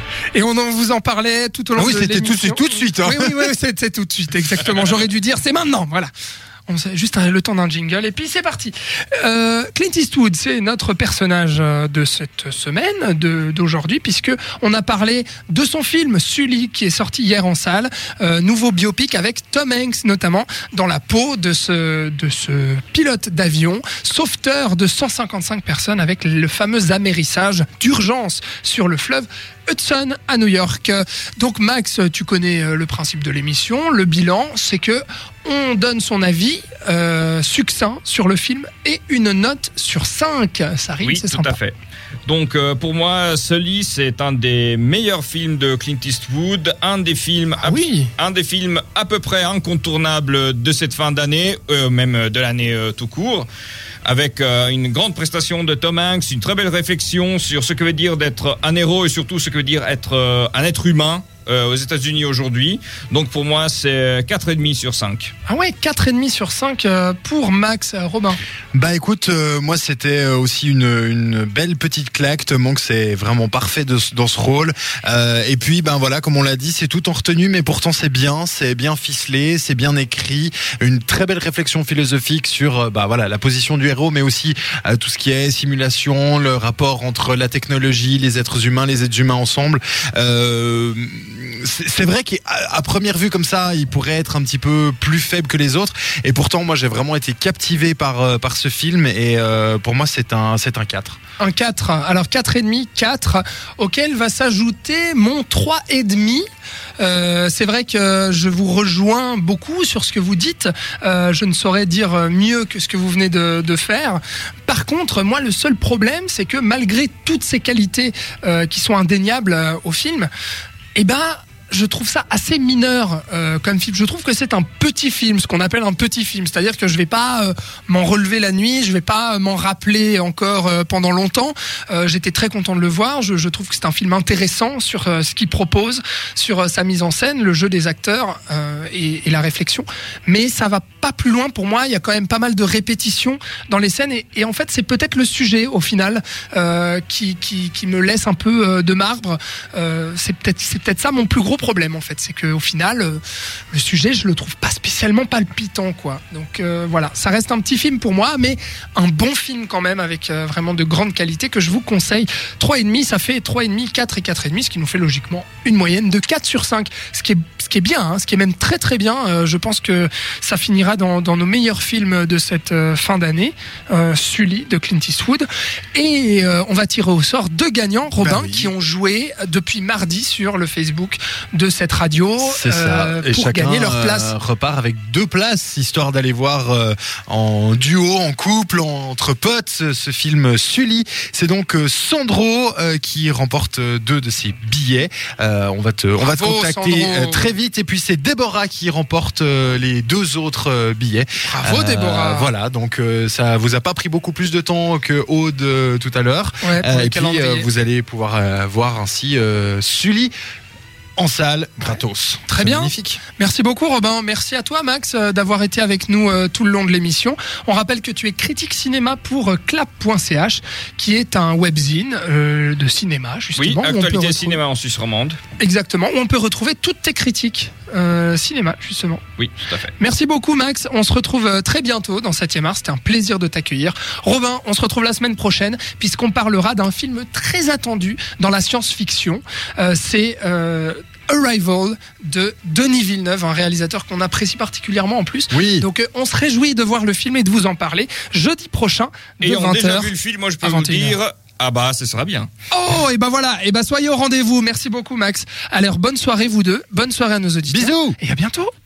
Et on en vous en parlait tout au long Ah oui, de c'était tout de suite, tout de suite, hein. Oui, oui, oui, c'est tout de suite, exactement. J'aurais dû dire, c'est maintenant, voilà. On sait juste le temps d'un jingle et puis c'est parti. Euh, Clint Eastwood, c'est notre personnage euh, de cette semaine, d'aujourd'hui, puisque on a parlé de son film Sully qui est sorti hier en salle, euh, nouveau biopic avec Tom Hanks notamment dans la peau de ce de ce pilote d'avion, sauveteur de 155 personnes avec le fameux amérissage d'urgence sur le fleuve Hudson à New York. Donc Max, tu connais euh, le principe de l'émission. Le bilan, c'est que on donne son avis euh, succinct sur le film et une note sur 5. Ça Oui, c'est tout sympa. à fait. Donc euh, pour moi, Sully, c'est un des meilleurs films de Clint Eastwood, un des films, Ah oui. un des films à peu près incontournables de cette fin d'année, euh, même de l'année tout court, avec euh, une grande prestation de Tom Hanks, une très belle réflexion sur ce que veut dire d'être un héros et surtout ce que veut dire être euh, un être humain. euh, aux États-Unis aujourd'hui. Donc pour moi, c'est 4,5 sur 5. Ah ouais, 4,5 sur 5 euh, pour Max Robin. Bah écoute, euh, moi c'était aussi une, une belle petite claque. Tom Hanks est vraiment parfait de dans ce rôle. Euh, et puis ben voilà, comme on l'a dit, c'est tout en retenue, mais pourtant c'est bien, c'est bien ficelé, c'est bien écrit. Une très belle réflexion philosophique sur bah voilà la position du mais aussi euh, tout ce qui est simulation, le rapport entre la technologie, les êtres humains, les êtres humains ensemble. Euh, c'est vrai qu'à première vue comme ça, il pourrait être un petit peu plus faible que les autres. Et pourtant, moi, j'ai vraiment été captivé par euh, ce film. Et euh, pour moi, c'est un un 4. Un 4. Alors 4,5, 4, auquel va s'ajouter mon 3,5. Euh, c'est vrai que je vous rejoins beaucoup sur ce que vous dites. Je ne saurais dire mieux que ce que vous venez de, faire. Par contre, moi, le seul problème, c'est que malgré toutes ces qualités qui sont indéniables au film, eh ben, je trouve ça assez mineur euh, comme film. Je trouve que c'est un petit film, ce qu'on appelle un petit film. C'est-à-dire que je vais pas euh, m'en relever la nuit, je vais pas euh, m'en rappeler encore euh, pendant longtemps. Euh, J'étais très content de le voir. Je, je trouve que c'est un film intéressant sur euh, ce qu'il propose, sur sa mise en scène, le jeu des acteurs et, et la réflexion. Mais ça va pas plus loin pour moi. Il y a quand même pas mal de répétitions dans les scènes et, et en fait c'est peut-être le sujet au final qui, qui, qui me laisse un peu de marbre. C'est peut-être c'est peut-être ça mon plus gros problème en fait, c'est que au final euh, le sujet je le trouve pas spécialement palpitant quoi. Donc euh, voilà, ça reste un petit film pour moi, mais un bon film quand même avec euh, vraiment de grande qualité que je vous conseille. 3,5 ça fait 3,5, 4 et 4,5, ce qui nous fait logiquement une moyenne de 4 sur 5, ce qui est qui est bien, hein, ce qui est même très très bien. Euh, je pense que ça finira dans, dans nos meilleurs films de cette euh, fin d'année, euh, Sully de Clint Eastwood. Et on va tirer au sort deux gagnants, Robin, Bah oui. qui ont joué depuis mardi sur le Facebook de cette radio C'est ça. Et pour chacun gagner leur place. repart avec deux places, histoire d'aller voir en duo, en couple, entre potes, ce, ce film Sully. C'est donc Sandro qui remporte deux de ses billets. On va te, on va te contacter Sandro. très vite. Et puis c'est Déborah qui remporte les deux autres billets. Bravo Déborah. Voilà, donc ça vous a pas pris beaucoup plus de temps que Aude tout à l'heure. Et puis vous allez pouvoir voir ainsi Sully en salle gratos. Très bien. Magnifique. Merci beaucoup Robin. Merci à toi Max euh, d'avoir été avec nous euh, tout le long de l'émission. On rappelle que tu es critique cinéma pour euh, clap.ch qui est un webzine de cinéma Oui, justement. où on peut actualité retrouver- cinéma en Suisse romande. Exactement, où on peut retrouver toutes tes critiques euh, cinéma justement. Oui, tout à fait. Merci beaucoup Max. On se retrouve euh, très bientôt dans 7e art. C'était un plaisir de t'accueillir. Robin, on se retrouve la semaine prochaine puisqu'on parlera d'un film très attendu dans la science-fiction. Euh, C'est euh, Arrival de Denis Villeneuve, un réalisateur qu'on apprécie particulièrement en plus. Oui. Donc euh, on se réjouit de voir le film et de vous en parler jeudi prochain de Ayant déjà 20h. vu le film, moi je peux vous 21h. dire, ah bah ce sera bien. Oh et ben voilà, et ben soyez au rendez-vous. Merci beaucoup Max. Alors bonne soirée vous deux, bonne soirée à nos auditeurs. Bisous. Et à bientôt.